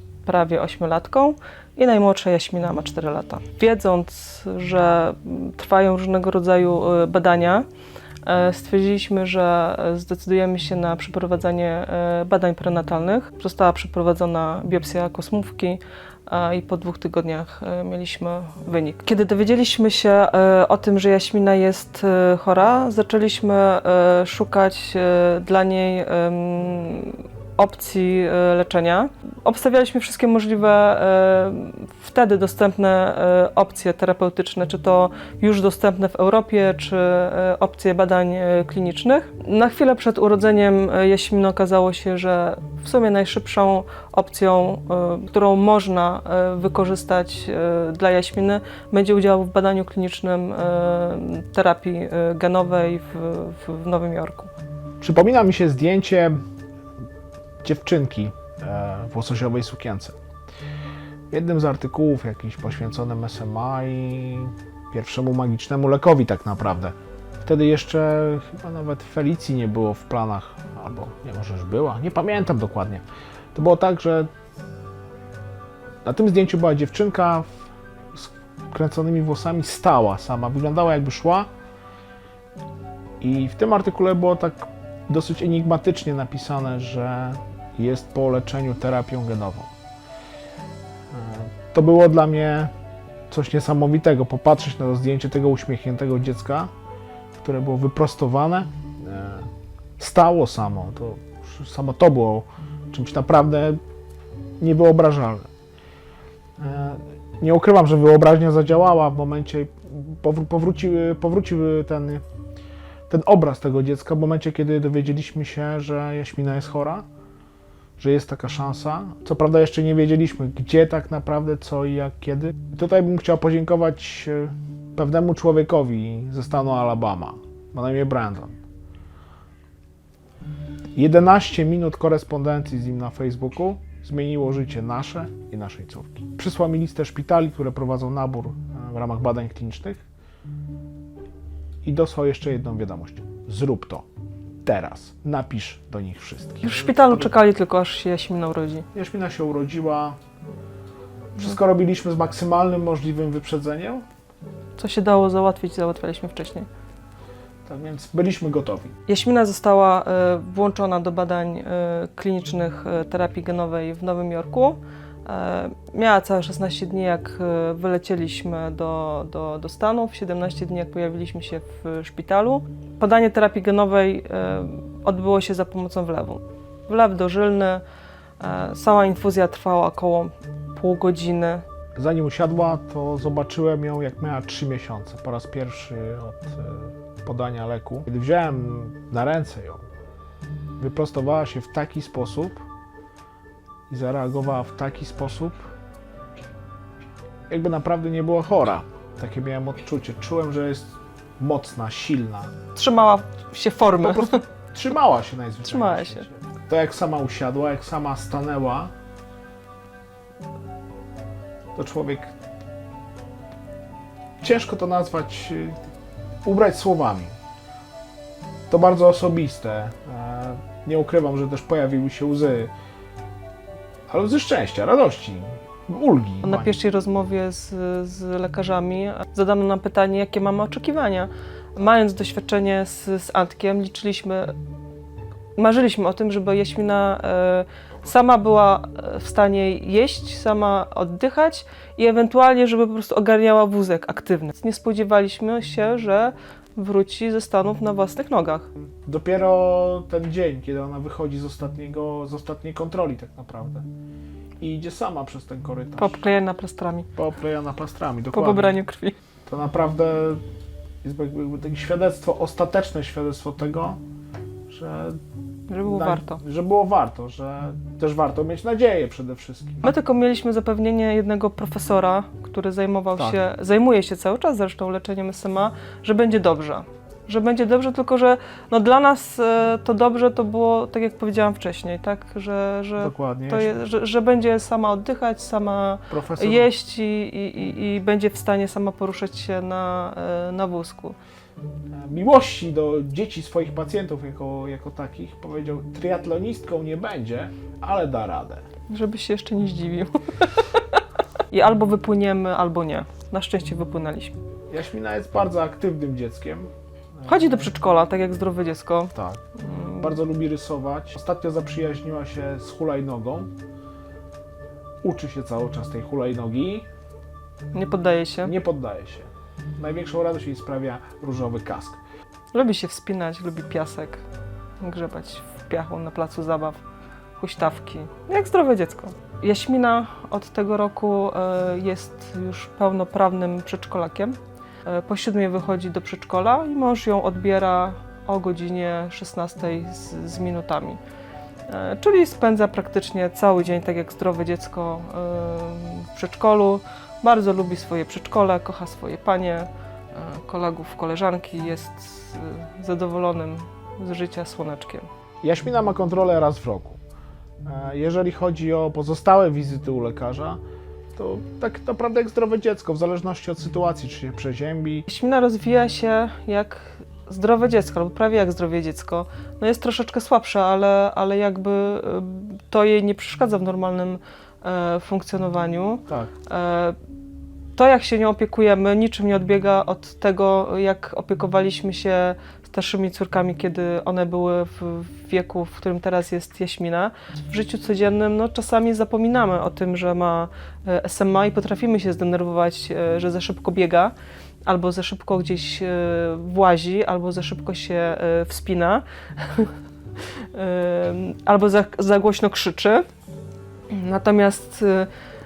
prawie ośmiolatką i najmłodsza Jaśmina ma 4 lata. Wiedząc, że trwają różnego rodzaju badania, stwierdziliśmy, że zdecydujemy się na przeprowadzenie e, badań prenatalnych. Została przeprowadzona biopsja kosmówki i po dwóch tygodniach e, mieliśmy wynik. Kiedy dowiedzieliśmy się e, o tym, że Jaśmina jest e, chora, zaczęliśmy szukać dla niej opcji e, leczenia. Obstawialiśmy wszystkie możliwe e, wtedy dostępne e, opcje terapeutyczne, czy to już dostępne w Europie, czy opcje badań klinicznych. Na chwilę przed urodzeniem Jaśminy okazało się, że w sumie najszybszą opcją, którą można wykorzystać dla Jaśminy, będzie udział w badaniu klinicznym terapii genowej w, w Nowym Jorku. Przypomina mi się zdjęcie dziewczynki e, w łososiowej sukience. W jednym z artykułów jakiś poświęconym i pierwszemu magicznemu lekowi tak naprawdę. Wtedy jeszcze chyba nawet Felicji nie było w planach, albo nie może już była, nie pamiętam dokładnie. To było tak, że na tym zdjęciu była dziewczynka z kręconymi włosami, stała sama, wyglądała jakby szła. I w tym artykule było tak dosyć enigmatycznie napisane, że jest po leczeniu terapią genową. To było dla mnie coś niesamowitego, popatrzeć na to zdjęcie tego uśmiechniętego dziecka, które było wyprostowane, stało samo. To, samo to było czymś naprawdę niewyobrażalnym. Nie ukrywam, że wyobraźnia zadziałała w momencie, powró- powrócił, powrócił ten ten obraz tego dziecka w momencie, kiedy dowiedzieliśmy się, że Jaśmina jest chora, że jest taka szansa. Co prawda jeszcze nie wiedzieliśmy, gdzie tak naprawdę, co i jak, kiedy. I tutaj bym chciał podziękować e, pewnemu człowiekowi ze stanu Alabama, ma na imię Brandon. 11 minut korespondencji z nim na Facebooku zmieniło życie nasze i naszej córki. Przysłał mi listę szpitali, które prowadzą nabór e, w ramach badań klinicznych i dosłał jeszcze jedną wiadomość. Zrób to. Teraz. Napisz do nich wszystkich. W szpitalu czekali tylko, aż się Jaśmina urodzi. Jaśmina się urodziła. Wszystko robiliśmy z maksymalnym możliwym wyprzedzeniem, Co się dało załatwić, załatwialiśmy wcześniej. tak więc byliśmy gotowi. Jaśmina została e, włączona do badań e, klinicznych e, terapii genowej w Nowym Jorku. E, Miała całe 16 dni, jak e, wylecieliśmy do, do, do Stanów, 17 dni, jak pojawiliśmy się w szpitalu. Podanie terapii genowej e, odbyło się za pomocą wlewu. Wlew dożylny. Sama infuzja trwała około pół godziny. Zanim usiadła, to zobaczyłem ją, jak miała 3 miesiące. Po raz pierwszy od podania leku. Kiedy wziąłem na ręce ją, wyprostowała się w taki sposób i zareagowała w taki sposób, jakby naprawdę nie była chora. Takie miałem odczucie. Czułem, że jest mocna, silna. Trzymała się formy. Po prostu trzymała się najzwyczajniej. Trzymała się. To jak sama usiadła, jak sama stanęła, to człowiek. Ciężko to nazwać, y, ubrać słowami. To bardzo osobiste. E, Nie ukrywam, że też pojawiły się łzy. Ale łzy szczęścia, radości, ulgi. Na Pani. pierwszej rozmowie z, z lekarzami zadano nam pytanie, jakie mamy oczekiwania. Mając doświadczenie z, z Antkiem, liczyliśmy, marzyliśmy o tym, żeby Jaśmina e, sama była e, w stanie jeść, sama oddychać i ewentualnie, żeby po prostu ogarniała wózek aktywny. Nie spodziewaliśmy się, że wróci ze Stanów na własnych nogach. Dopiero ten dzień, kiedy ona wychodzi z, ostatniego, z ostatniej kontroli tak naprawdę. I idzie sama przez ten korytarz. Poklejona plastrami, Poklejona plastrami, po dokładnie. pobraniu krwi. To naprawdę jest jakby takie świadectwo, ostateczne świadectwo tego, że, Że było na- warto. że było warto, że też warto mieć nadzieję przede wszystkim. My tylko mieliśmy zapewnienie jednego profesora, który zajmował Tak. się, zajmuje się cały czas zresztą leczeniem SMA, że będzie dobrze. że będzie dobrze, tylko że no, dla nas e, to dobrze to było, tak jak powiedziałam wcześniej, tak, że, że, je, że, że będzie sama oddychać, sama Profesor jeść i, i, i- i będzie w stanie sama poruszać się na, e, na wózku. Miłości do dzieci swoich pacjentów jako, jako takich powiedział, triatlonistką nie będzie, ale da radę. Żebyś się jeszcze nie zdziwił. I albo wypłyniemy, albo nie. Na szczęście wypłynęliśmy. Jaśmina jest bardzo aktywnym dzieckiem. Chodzi do przedszkola, tak jak zdrowe dziecko. Tak. Mm, Bardzo lubi rysować. Ostatnio zaprzyjaźniła się z hulajnogą. Uczy się cały czas tej hulajnogi. Nie poddaje się. Nie poddaje się. Największą radość jej sprawia różowy kask. Lubi się wspinać, lubi piasek, grzebać w piachu na placu zabaw, huśtawki, jak zdrowe dziecko. Jaśmina od tego roku e, jest już pełnoprawnym przedszkolakiem. E, Po siódmej wychodzi do przedszkola i mąż ją odbiera o godzinie 16 z, z minutami. E, Czyli spędza praktycznie cały dzień, tak jak zdrowe dziecko w przedszkolu. Bardzo lubi swoje przedszkole, kocha swoje panie, e, kolegów, koleżanki, jest e, zadowolonym z życia słoneczkiem. Jaśmina ma kontrolę raz w roku. E, Jeżeli chodzi o pozostałe wizyty u lekarza, to tak naprawdę jak zdrowe dziecko, w zależności od sytuacji, czy się przeziębi. Śmina rozwija się jak zdrowe dziecko, albo prawie jak zdrowe dziecko. No jest troszeczkę słabsza, ale, ale jakby to jej nie przeszkadza w normalnym e, funkcjonowaniu. Tak. E, to, jak się nią opiekujemy, niczym nie odbiega od tego, jak opiekowaliśmy się starszymi córkami, kiedy one były w wieku, w którym teraz jest Jaśmina. W życiu codziennym no, czasami zapominamy o tym, że ma e, SMA i potrafimy się zdenerwować, e, że za szybko biega, albo za szybko gdzieś włazi, albo za szybko się wspina, albo za, za głośno krzyczy. Natomiast e,